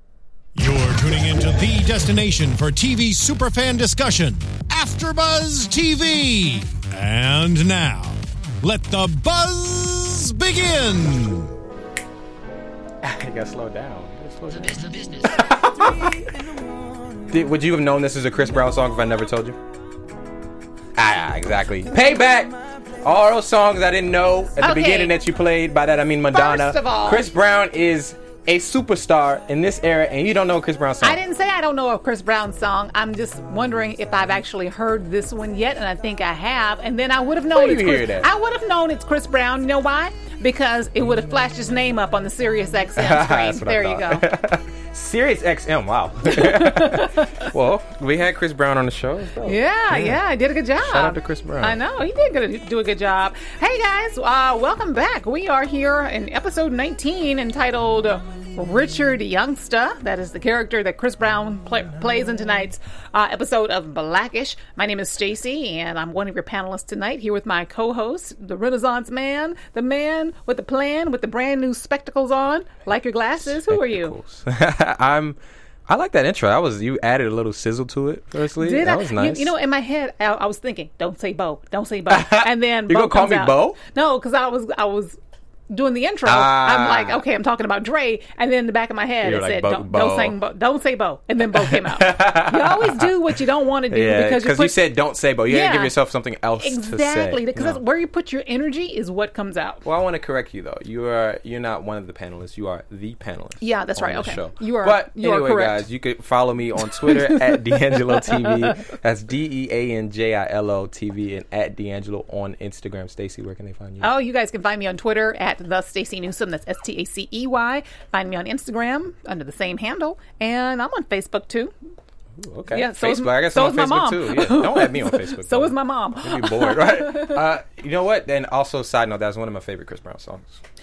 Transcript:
You're tuning into the destination for TV superfan discussion, AfterBuzz TV. And now, let the buzz begin. You gotta slow down. Slow down. the business. Did, would you have known this is a Chris Brown song if I never told you? Ah, exactly. Payback. All those songs I didn't know at the Okay. beginning that you played. By that I mean Madonna. First of all- Chris Brown is a superstar in this era, and you don't know Chris Brown song. I didn't say I don't know a Chris Brown song. I'm just wondering if I've actually heard this one yet, and I think I have. And then I would have known do it's you Chris. hear that? I would have known it's Chris Brown. You know why? Because it would have flashed his name up on the Sirius XM That's screen. what I there you go. thought. Sirius XM. Wow. well, we had Chris Brown on the show. so- Yeah, yeah, I did a good job. Shout Oh, out to Chris Brown. I know he did good, do a good job. Hey guys, uh, welcome back. We are here in episode 19 entitled Richard Youngsta. That is the character that Chris Brown pla- plays in tonight's uh, episode of Blackish. My name is Stacy, and I'm one of your panelists tonight. Here with my co-host, the Renaissance Man, the man with the plan, with the brand new spectacles on, like your glasses. Who are you? I'm. I like that intro. I was you added a little sizzle to it. Firstly, Did I? that was you- nice. You, know, in my head, I, I was thinking, "Don't say Bo, don't say Bo," and then You Bo gonna call comes me out. Bo? No, because I was I was doing the intro. I'm Ah. like, okay, I'm talking about Dre, and then in the back of my head You're it like, said, Bo- don't, Bo. don't say Bo, don't say Bo," and then Bo came out. you always do what you don't want to do Yeah, because you, because put, you said don't say, but you had Yeah. to give yourself something else to say. exactly because No. that's where you put your energy is what comes out. Well, I want to correct you though. You are you're not one of the panelists. You are the panelist. Yeah, that's on right. this Okay. show. You are- But you are anyway, correct. guys, you could follow me on Twitter at D'Angelo TV. That's D E A N J I L O TV and at D'Angelo on Instagram. Stacy, where can they find you? Oh, you guys can find me on Twitter at the Stacy Newsom. That's S T A C E Y. Find me on Instagram under the same handle, and I'm on Facebook too. okay. Oh, yeah, so is- Facebook. I guess so I'm on is my Facebook mom. too. Yeah, don't add me on Facebook. So is though. my mom. You'd be bored, right? Uh, you know what? And also, side note, that's one of my favorite Chris Brown songs.